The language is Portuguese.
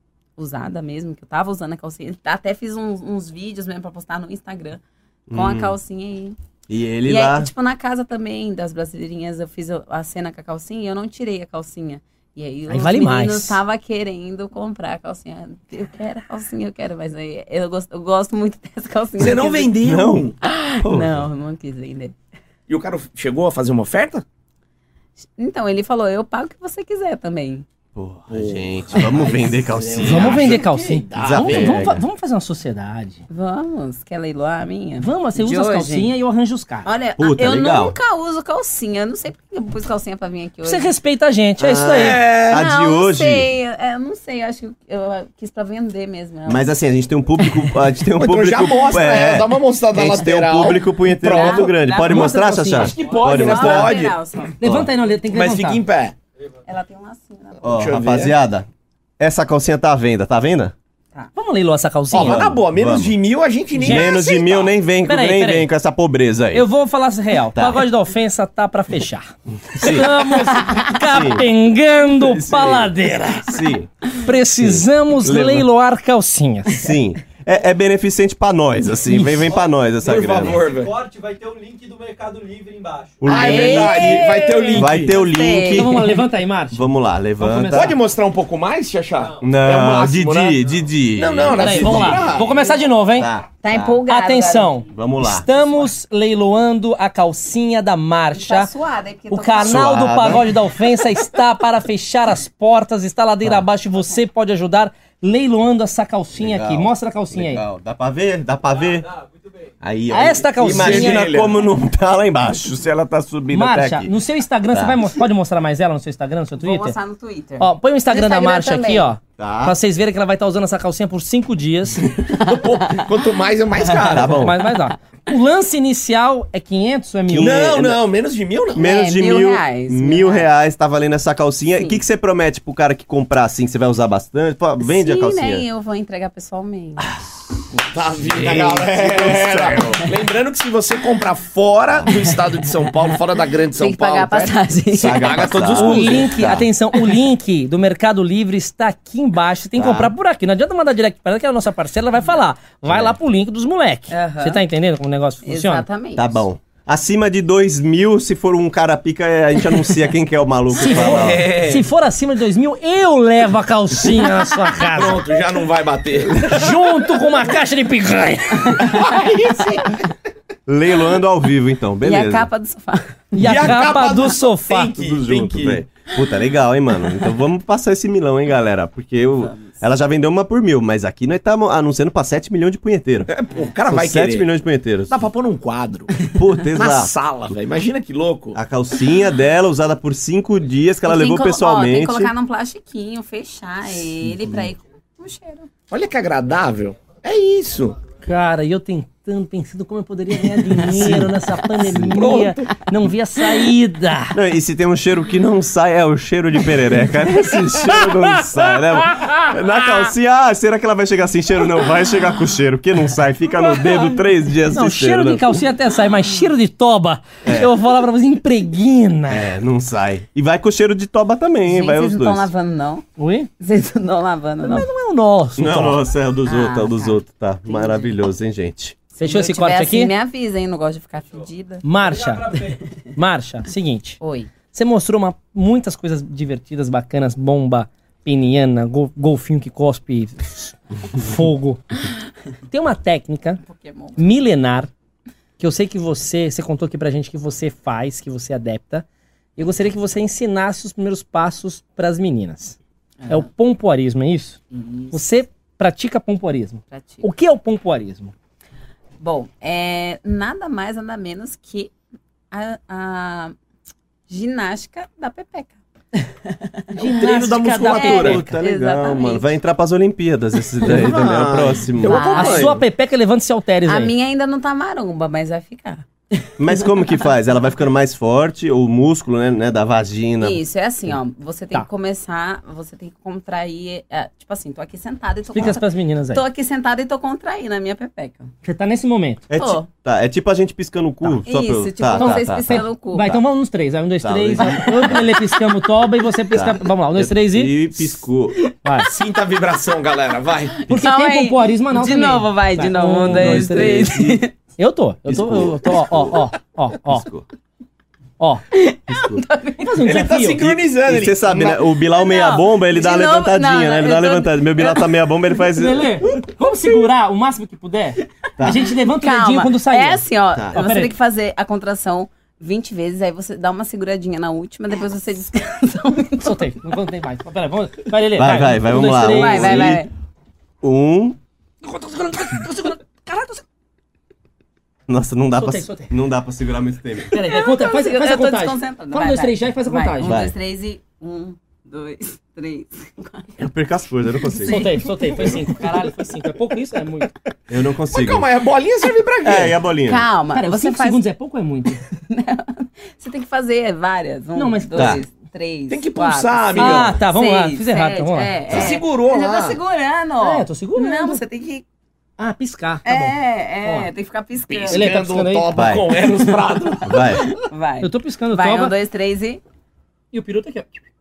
usada mesmo, que eu tava usando a calcinha. Tá, Até fiz uns, uns vídeos mesmo pra postar no Instagram com a Hum. calcinha aí. E ele e lá. aí, tipo, na casa também das brasileirinhas, eu fiz a cena com a calcinha e eu não tirei a calcinha. E aí, Aí os vale meninos mais. tava querendo comprar a calcinha. Eu quero a calcinha, eu quero, mas aí eu gosto, eu gosto muito dessa calcinha. Você Eu não quis- vendeu? Não. Pô. Não, não quis vender. E o cara chegou a fazer uma oferta? Então, ele falou, eu pago o que você quiser também. Porra, gente, é vamos vender calcinha. Vamos vender calcinha. dá, Vamos, vamos pega. fa- vamos fazer uma sociedade. Vamos, quer leiloar a minha? Vamos, você De usa as hoje? Ah, calcinhas e eu arranjo os caras. Olha, Puta, eu legal. nunca uso calcinha. Eu não sei porque eu pus calcinha pra vir aqui hoje. Ah, Você respeita a gente, é isso daí. A Tá não, de não hoje. Sei, é, eu não sei, eu acho que eu eu quis pra vender mesmo. ela. Mas assim, a gente tem um público. A gente tem um Pô, público. então já mostra, é, né? Dá uma mostrada a gente tem um lateral. público punheteiro Pronto. muito grande. Dá- Pode mostra mostrar, a calcinha. Xaxá? Acho que pode, né? Só a pode. lateral, só. Levanta aí, não, tem que Mas levantar. fica em pé. Ela tem um lacinho na boca. Ó, Deixa eu ver. rapaziada, essa calcinha tá à venda, tá à venda? Vamos leiloar essa calcinha? Ó, mas na boa, menos Vamos. de mil a gente nem vai Menos de aceitar. mil nem vem, com- Peraí, nem peraí. vem com essa pobreza aí. Eu vou falar essa real. Tá. Pagode da ofensa tá pra fechar. Sim. Estamos capengando Sim. paladeira. Sim, Precisamos Sim. Leva- leiloar calcinhas. sim. É, é beneficente pra nós, assim. Vem, vem pra nós essa Por grana. favor, Esse velho. corte vai ter o link do Mercado Livre embaixo. O Ah, é link- verdade. Vai ter o link. Vai ter o link. Gostei. Então vamos lá, levanta aí, Márcio. Vamos lá, Vamos levanta. começar? Pode mostrar um pouco mais, Xaxá? Não, É o máximo, Didi, né? Didi. Não, não, né? Peraí, vamos lá. Vou começar de novo, hein? Tá, Tá tá. empolgado. Atenção. Vamos lá. Estamos leiloando a calcinha da marcha. Tá suada, é porque O tô com- canal do Suada. Pagode da Ofensa está para fechar as portas, está ladeira Tá. abaixo e você pode ajudar leiloando essa calcinha Legal. aqui. Mostra a calcinha Legal. Dá pra ver? Dá pra ver? Aí, ó. Ah, esta calcinha- Imagina como não tá lá embaixo, se ela tá aí. subindo até Marcha, aqui. no seu Instagram, você vai, mo- pode mostrar mais ela no seu Instagram, no seu Vou Twitter? mostrar no Twitter. Ó, põe o Instagram, No da Instagram Marcha aqui, também. ó. Tá. Pra vocês verem que ela vai estar usando essa calcinha por cinco dias. Quanto mais, é mais caro. Tá bom. Mas, mas, ó. O lance inicial é 500 ou é mil? Não, não, menos de mil não. Menos É, de mil, mil reais, mil mil reais. tá valendo essa calcinha. O que, que você promete pro cara que comprar assim, que você vai usar bastante? Pô, vende Sim, a calcinha. Ah, né? Eu vou entregar pessoalmente. Tá vindo, galera. Lembrando que se você comprar fora do estado de São Paulo, fora da grande São Tem que pagar a Paulo, tá? né? passagem. você paga todos os O custos. link, atenção, o link do Mercado Livre está aqui embaixo. Tem que Tá. comprar por aqui. Não adianta mandar direct para ela, que a nossa parceira vai falar. Vai lá pro link dos moleques. Aham. Você tá entendendo como o negócio funciona? Exatamente. Tá bom. Acima de dois mil, se for um cara pica, a gente anuncia quem que é o maluco. e fala, ó. Se for acima de 2 mil, eu levo a calcinha na sua casa. Pronto, já não vai bater. junto com uma caixa de picanha. Leiloando ao vivo, então. E Beleza. a capa do sofá. E, a, capa, do, sofá. Tem que, Tudo tem junto, que. velho. Puta, legal, hein, mano? Então vamos passar esse milão, hein, galera? Porque eu, ela já vendeu uma por mil, mas aqui nós estamos anunciando pra 7 milhões de punheteiros. É, pô, o cara São vai 7 querer. milhões de punheteiros. Dá pra pôr num quadro. Puta, na exato. sala, velho. Imagina que louco. A calcinha dela, usada por cinco dias, que ela E tem levou que colo- ó, tem pessoalmente. que colocar num plastiquinho, fechar ele pra ir com o cheiro. Olha que agradável. É isso. Cara, e eu tentando, pensando como eu poderia ganhar dinheiro nessa pandemia. Não via saída. Não, e se tem um cheiro que não sai, é o cheiro de perereca. Esse cheiro não sai, né? mano? Na calcinha, ah, será que ela vai chegar sem cheiro? Não, vai chegar com cheiro, porque não sai. Fica no dedo três dias Não, sem cheiro cheiro. né? de calcinha até sai, mas cheiro de toba, eu vou falar pra você, impregna. É, não sai. E vai com cheiro de toba também, hein? Gente, vai vocês os não estão dois. lavando, não? Oi? Vocês não estão lavando, não? Mas não é o nosso. Não, nossa, é o dos Ah, outros, é o dos tá. outros, tá. Maravilhoso, hein, gente? Fechou esse Se eu tiver corte assim, aqui? Me avisa, hein? Não gosto de ficar fedida. Marcha, marcha, seguinte. Oi. Você mostrou uma- muitas coisas divertidas, bacanas, bomba, peniana, go- golfinho que cospe fogo. Tem uma técnica Pokémon. milenar que eu sei que você, você contou aqui pra gente que você faz, que você é adepta. Eu gostaria que você ensinasse os primeiros passos pras meninas. É o pompoarismo, é isso? Isso, Você pratica pompoarismo. pratico. O que é o pompoarismo? Bom, é nada mais, nada menos que a, a ginástica da pepeca. O treino da musculatura. Pô, tá legal, Exatamente. mano. Vai entrar pras Olimpíadas esse daí também, é o próximo. Eu A acompanho. sua pepeca levanta esse halteres A aí. minha ainda não tá maromba, mas vai ficar. Mas como que faz? Ela vai ficando mais forte, o músculo, né, né, da vagina. Isso, é assim, ó. Você tem Tá. que começar, você tem que contrair. é, tipo assim, tô aqui sentada e tô Explica contra... pras meninas aí. Tô aqui sentada e tô contraindo a minha pepeca. Você tá nesse momento. É, ti- Tô. tá, é tipo a gente piscando o cu. Só pra Isso, eu- tipo, tá, tá, vocês tá, tá. piscando o cu. Vai, então vamos nos três. Aí, um, dois, Tá, três. dois. Tá. Eu, ele piscamos toba e você pisca. Vamos lá, um, dois, três e. E piscou. Vai. Sinta a vibração, galera, vai. Porque Calma tem aí. pompoarismo anal De também. novo, vai, Tá. de novo. Um, dois, Eu tô, eu tô, eu tô, ó, ó, ó, ó, ó, Piscou. ó. Vamos fazer um Ele tá desafio. sincronizando. E você sabe, né? O Bilal meia bomba, ele dá de uma novo- levantadinha, não, né? Ele eu dá uma tô- levantada. Meu Bilal tá meia bomba, ele faz. Lelê, vamos segurar o máximo que puder? A gente levanta o dedinho Calma. quando sair. É assim, ó. Tá. Ó, Você peraí. tem que fazer a contração 20 vezes, aí você dá uma seguradinha na última, depois você descansa. um- Soltei, não contei mais. Pera, vamos. Vai, Lelê. Vai, vai, vai, um, vamos dois, lá. três. Vai, vai, vai. vai. Um. Nossa, não dá, Soltei, pra, soltei. não dá pra segurar muito tempo. Peraí, vai, conta, faz, Eu faz a tô contagem. desconcentrada. Fala um, Vai, dois, vai. três já e faz a Vai, contagem. Um, Vai. dois, três e. Um, dois, três. Eu perco as forças, eu não consigo. Soltei, soltei, foi cinco. Caralho, foi cinco. É pouco isso? É muito. Eu não Mas consigo. calma, a bolinha serve pra quê? É, e a bolinha? Calma, Pera, você cinco faz. Ah, segundos é pouco ou é muito? Você tem que fazer várias. Um, Não, mas- dois, Tá. três. Tem que quatro, pulsar, cinco, amigão. Ah, tá, vamos lá. seis, Fiz errado, sete, então, vamos lá. É, Você é. segurando. Você tá segurando. É, eu tô segurando. Não, você tem que. Ah, piscar, tá bom. É, Ó. é, tem que ficar piscando. Ele tá piscando aí? toba Vai. com Eros Prado. Vai. Vai. Eu tô piscando Vai, toba um, dois, três e. e o peru tá aqui, ó.